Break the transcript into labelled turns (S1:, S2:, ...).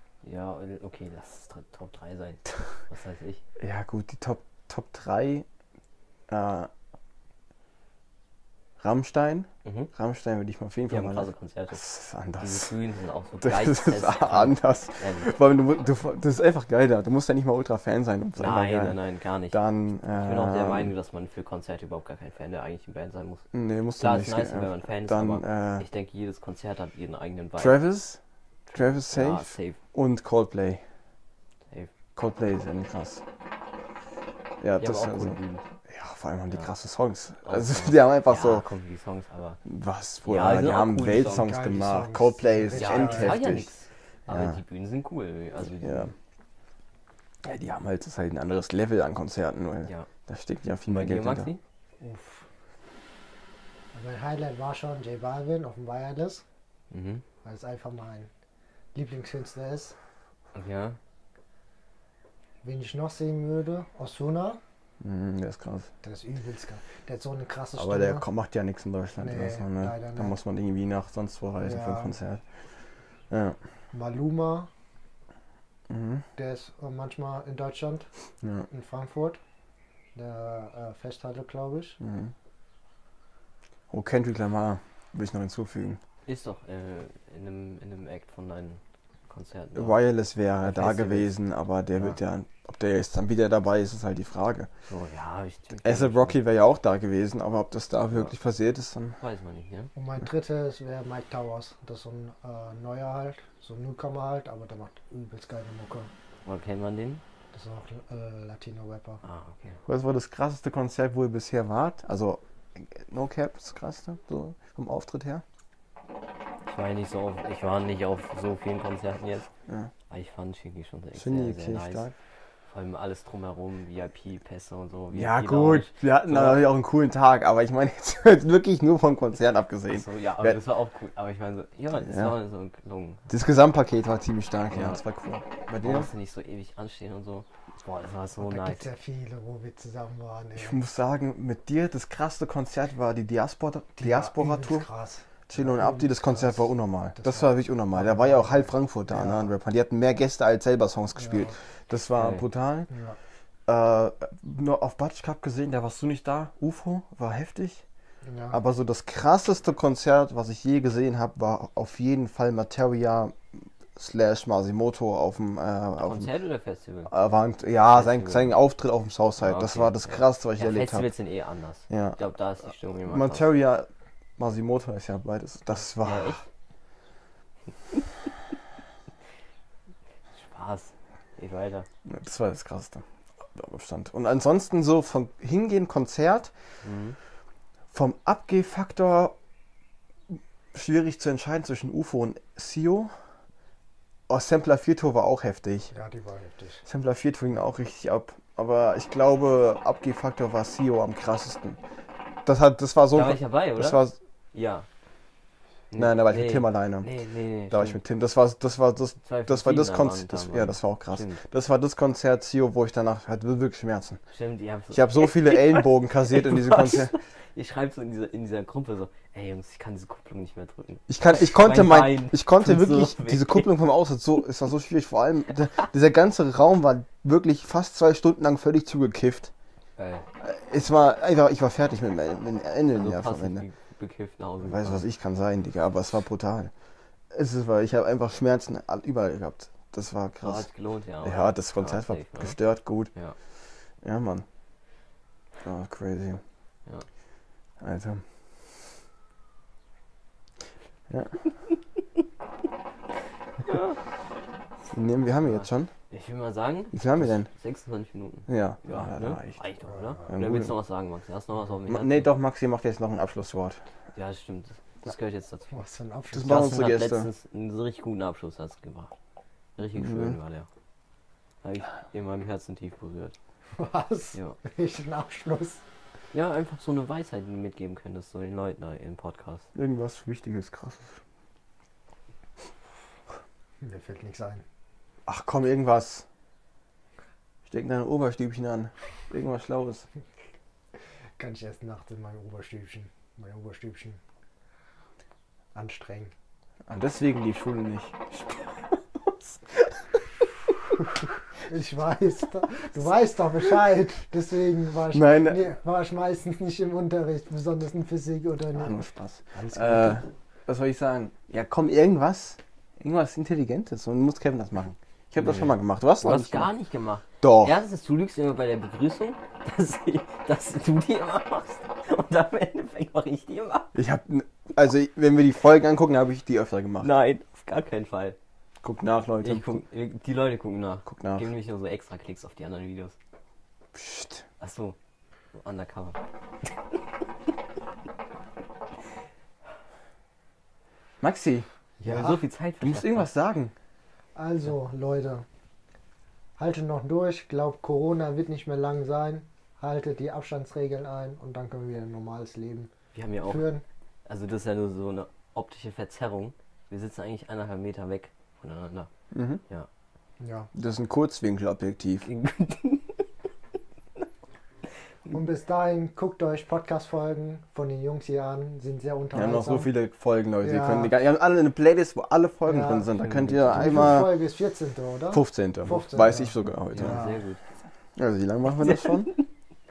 S1: Ja, okay, lass es Top- Top 3 sein. Was weiß ich.
S2: Ja, gut, die Top, Top 3, äh, Rammstein.
S1: Mhm.
S2: Rammstein würde ich mal auf jeden
S1: Die
S2: Fall
S1: haben
S2: mal.
S1: krasse Konzerte.
S2: Das ist
S1: Diese
S2: anders.
S1: Grünen sind auch so
S2: Das ist
S1: geil.
S2: anders. Weil du, du, das ist einfach geil da. Du musst ja nicht mal Ultra-Fan sein, um es einfach
S1: Nein,
S2: geil.
S1: nein, nein, gar nicht.
S2: Dann,
S1: Ich bin auch der
S2: ähm,
S1: Meinung, dass man für Konzerte überhaupt gar kein Fan der eigentlichen Band sein muss.
S2: Nee, musst
S1: Klar,
S2: du
S1: ist
S2: nicht.
S1: nice,
S2: ja.
S1: wenn man Fan ist,
S2: Dann
S1: aber
S2: äh,
S1: ich denke, jedes Konzert hat ihren eigenen Vibe.
S2: Travis, Travis Safe
S1: Ja, safe,
S2: und Coldplay.
S1: safe.
S2: Coldplay ist irgendwie krass. Ja,
S1: Die
S2: das
S1: haben auch
S2: sind
S1: gute
S2: so,
S1: Bühnen.
S2: ja, vor allem haben die
S1: Ja.
S2: krasse Songs.
S1: Auch
S2: Also
S1: krass.
S2: die haben einfach
S1: ja,
S2: so
S1: kommt die Songs, aber.
S2: was,
S1: Ja,
S2: Bruder,
S1: die sind
S2: die
S1: auch
S2: haben
S1: coole
S2: Weltsongs
S3: Songs.
S2: gemacht.
S3: Geile
S2: Coldplay ist
S3: Songs.
S2: echt
S3: Ja,
S1: Ja, das war ja
S2: heftig.
S1: nix. Aber
S2: Ja.
S1: die Bühnen sind cool. Also, die-
S2: Ja. Ja, die haben halt, das ist halt ein anderes Level an Konzerten, weil
S1: ja.
S2: da steckt ja viel
S1: Bei
S2: mehr
S1: dir,
S2: Geld hinter.
S1: Maxi?
S3: Uff. Also Mein Highlight war schon J Balvin auf dem Wireless,
S1: Mhm.
S3: weil es einfach mein Lieblingskünstler ist.
S1: Ja.
S3: Wen ich noch sehen würde, Osuna,
S2: Mhm, der ist krass.
S3: der ist übelst geil. Der hat so eine krasse
S2: Aber
S3: Stimme.
S2: der ko- macht ja nichts in Deutschland.
S3: Nee,
S2: also, ne?
S3: leider
S2: Da
S3: nicht.
S2: muss man irgendwie nach sonst wo reisen für
S3: Ja.
S2: ein Konzert. Ja.
S3: Maluma,
S2: Mhm.
S3: der ist äh, manchmal in Deutschland,
S2: ja.
S3: in Frankfurt. Der äh, Festhalle, glaube ich.
S2: Mhm. Oh, Kendrick Lamar will ich noch hinzufügen.
S1: Ist doch äh, in, einem, in einem Act von deinen Konzerten.
S2: Wireless wäre
S1: Auf
S2: da
S1: Festivals.
S2: gewesen, aber der
S3: Ja.
S2: wird ja, ob der jetzt dann wieder dabei ist, ist halt die Frage.
S1: So, ja, ich.
S2: Acid Rocky wäre ja auch da gewesen, aber ob das da wirklich passiert ist, dann.
S1: Weiß man nicht, ne?
S3: Und mein drittes wäre Mike Towers. Das ist so ein äh, neuer halt, so ein Newcomer halt, aber der macht übelst geile Mucke.
S1: Oder kennt man den?
S3: Das ist auch äh, Latino-Rapper.
S1: Ah, okay.
S2: Was war das krasseste Konzert, wo ihr bisher wart? Also, No Cap, das krasseste, so vom Auftritt her?
S1: Ich war ja nicht so auf, ich war nicht auf so vielen Konzerten jetzt.
S2: Ja.
S1: Aber ich fand Shindy schon sehr,
S2: Finde
S1: sehr,
S2: ich
S1: sehr
S2: okay,
S1: nice.
S2: stark.
S1: Vor allem alles drumherum, VIP-Pässe und so.
S2: Ja,
S1: VIP-Lounge.
S2: gut, wir hatten da natürlich auch einen coolen Tag, aber ich meine jetzt wirklich nur vom Konzert
S1: Ach
S2: abgesehen.
S1: So, ja, aber
S2: Wer-
S1: das war auch cool. Aber ich meine, so, ja, das
S2: Ja.
S1: war so gelungen.
S2: Das Gesamtpaket war ziemlich stark, ja,
S1: Ja.
S2: das war cool. Bei
S1: Du
S2: dir?
S1: musst nicht so ewig anstehen und so. Boah, das war so
S2: Oh,
S3: da
S1: nice.
S3: gibt's ja viele, wo wir zusammen waren. ey.
S2: Ich muss sagen, mit dir das krasseste Konzert war die Diaspora-
S3: Die war
S2: Diaspora-Tour.
S3: übelst Krass.
S2: Chilo und
S3: Ja,
S2: Abdi, das
S3: übelst
S2: Konzert
S3: krass.
S2: war unnormal. Das,
S3: Das
S2: war
S3: war-
S2: wirklich unnormal. Da war ja auch halb Frankfurt da,
S3: Ja.
S2: ne, an Rappern. Die hatten mehr Gäste als selber Songs gespielt. Das war
S1: Geil.
S2: brutal.
S3: Ja.
S2: Äh, nur auf Butch Cup gesehen, da warst du nicht da. UFO war heftig.
S3: Ja.
S2: Aber so das krasseste Konzert, was ich je gesehen habe, war auf jeden Fall Materia slash Masimoto auf dem, äh, auf dem
S1: Konzert oder Festival?
S2: äh, war ein, ja, sein,
S1: Festival.
S2: sein Auftritt auf dem Southside.
S1: Ah,
S2: Das
S1: okay,
S2: war das
S1: ja.
S2: krasseste, was ich
S1: Ja,
S2: erlebt habe.
S1: Festivals sind eh anders.
S2: Ja.
S1: Ich glaube, da ist die Stimmung immer anders.
S2: Materia Masimoto ist ja beides. Das war.
S1: Ja, echt? Spaß. Geht weiter.
S2: Ja, Das war das Krasseste. Abstand. Und ansonsten so von hingehen Konzert, vom Abgehfaktor schwierig zu entscheiden zwischen UFO und Sio. Oh, Sampler 4 Tour war auch heftig.
S3: ja, die war heftig.
S2: Sampler 4 Tour ging auch richtig ab. Aber ich glaube, Abgehfaktor war Sio am krassesten. Das, hat, das war so
S1: Da
S2: ein.
S1: war ich dabei, oder?
S2: das war,
S1: ja. Nee,
S2: nein, da war ich mit
S1: nee,
S2: Tim alleine.
S1: Nee, nee, nee.
S2: Da war ne? ich mit Tim. Das war das war das
S1: Zwei
S2: das war das
S1: verschiedene waren
S2: Konzert. Das,
S1: damals.
S2: ja, das war auch krass.
S1: Stimmt.
S2: Das war das Konzert Sio, wo ich danach hatte wirklich Schmerzen.
S1: stimmt. Stimmt, ihr habt so,
S2: Ich habe so viele Ellenbogen kassiert in diesem
S1: Was?
S2: Konzert.
S1: Ich schreibe so in dieser, in dieser Gruppe so, ey Jungs, ich kann diese Kupplung nicht mehr drücken.
S2: Ich, kann, ich konnte
S1: Mein
S2: mein,
S1: Bein
S2: ich konnte
S1: tut so
S2: wirklich
S1: weh.
S2: diese Kupplung vom Aussatz so, es war so schwierig. Vor allem der, dieser ganze Raum war wirklich fast zwei Stunden lang völlig zugekifft.
S1: Geil.
S2: Es war einfach, ich war fertig mit dem El- mit dem Ende
S1: So
S2: ja, vom
S1: passiv
S2: Ende.
S1: be bekifft nach Hause.
S2: Weißt du, was
S1: gefahren.
S2: ich kann sein, Digga, aber es war brutal. Es ist, weil ich habe einfach Schmerzen all- überall gehabt. Das war
S1: Aber
S2: krass.
S1: hat gelohnt, ja.
S2: Ja, das Konzert war
S1: safe, ja.
S2: gestört gut.
S1: Ja.
S2: Ja, Mann. Ah, crazy.
S1: Ja.
S2: Alter. Ja. Nehmen, wir haben wir jetzt schon.
S1: Ich will mal sagen,
S2: Wie viel haben wir denn?
S1: 26 Minuten.
S2: Ja.
S1: Ja,
S2: da
S1: ne?
S2: reicht.
S1: reicht doch, oder?
S2: Ja,
S1: oder
S2: gut.
S1: willst du noch was sagen, Max? Hast du noch was auf dem
S2: Ma-
S1: Herzen?
S2: Nee, doch, Maxi macht jetzt noch ein Abschlusswort.
S1: Ja, das stimmt. Das gehört jetzt dazu.
S3: Was für ein Abschluss.
S2: Das
S1: Du
S2: machen
S1: hast
S2: unsere
S1: hat
S2: Gäste. Mhm.
S1: letztens einen richtig guten Abschluss hast du gebracht. Richtig schön war der. Habe ich in meinem Herzen tief berührt.
S3: Was?
S1: Ja.
S3: Ich den Abschluss.
S1: ja, einfach so eine Weisheit, die du mitgeben könntest, so den Leuten da im Podcast.
S2: Irgendwas Wichtiges, Krasses.
S3: Mir fällt nichts ein.
S2: Ach komm, irgendwas. Steck deine Oberstübchen an. Irgendwas Schlaues.
S3: Kann ich erst nachts in meinem Oberstübchen, mein Oberstübchen anstrengen.
S2: Ah, deswegen die Schule nicht.
S3: Ich weiß, doch- du weißt doch Bescheid. Deswegen war ich,
S2: Nein.
S3: nee, war ich meistens nicht im Unterricht, besonders in Physik oder
S2: Ah,
S3: in
S2: nur Spaß.
S3: Alles gut.
S2: Äh, was soll ich sagen? Ja, komm, irgendwas. Irgendwas Intelligentes. Und muss Kevin das machen. Ich habe das schon mal gemacht. Du hast
S1: Du
S2: noch
S1: hast
S2: nicht
S1: gar
S2: gemacht.
S1: nicht gemacht.
S2: Doch.
S1: Erstens, du lügst immer bei der Begrüßung, dass, ich, dass du die immer machst. Und dann im Endeffekt mache ich die immer.
S2: Ich habe, also wenn wir die Folgen angucken, habe ich die öfter gemacht.
S1: Nein, auf gar keinen Fall.
S2: Guck nach, Leute.
S1: Ich guck, die Leute gucken nach.
S2: Guck nach.
S1: Geben nämlich nur so extra Klicks auf die anderen Videos.
S2: Psst.
S1: Ach so, so undercover.
S2: Maxi,
S1: Wir
S3: ja,
S1: haben so viel Zeit
S2: du musst irgendwas sagen.
S3: also Leute, haltet noch durch. Glaubt, Corona wird nicht mehr lang sein. Haltet die Abstandsregeln ein und dann können wir ein normales Leben
S1: Wir haben ja auch,
S3: führen.
S1: also das ist ja nur so eine optische Verzerrung. Wir sitzen eigentlich eineinhalb Meter weg voneinander.
S2: Mhm.
S1: Ja.
S3: Ja.
S2: Das ist ein Kurzwinkelobjektiv.
S3: Und bis dahin guckt euch Podcast-Folgen von den Jungs hier an. Sind sehr
S2: Wir haben
S3: unterhaltsam.
S2: noch so viele Folgen, Leute. Ihr
S3: Ja.
S2: könnt, die gar- wir haben alle eine Playlist, wo alle Folgen
S3: Ja.
S2: drin sind. Da könnt ihr
S1: Die
S3: Die
S2: einmal
S3: Folge ist 14. oder?
S2: 15.
S3: 15,
S2: Weiß
S3: ja.
S2: ich sogar heute.
S1: Ja,
S3: Ja.
S1: sehr gut.
S2: Also wie lange machen wir das schon?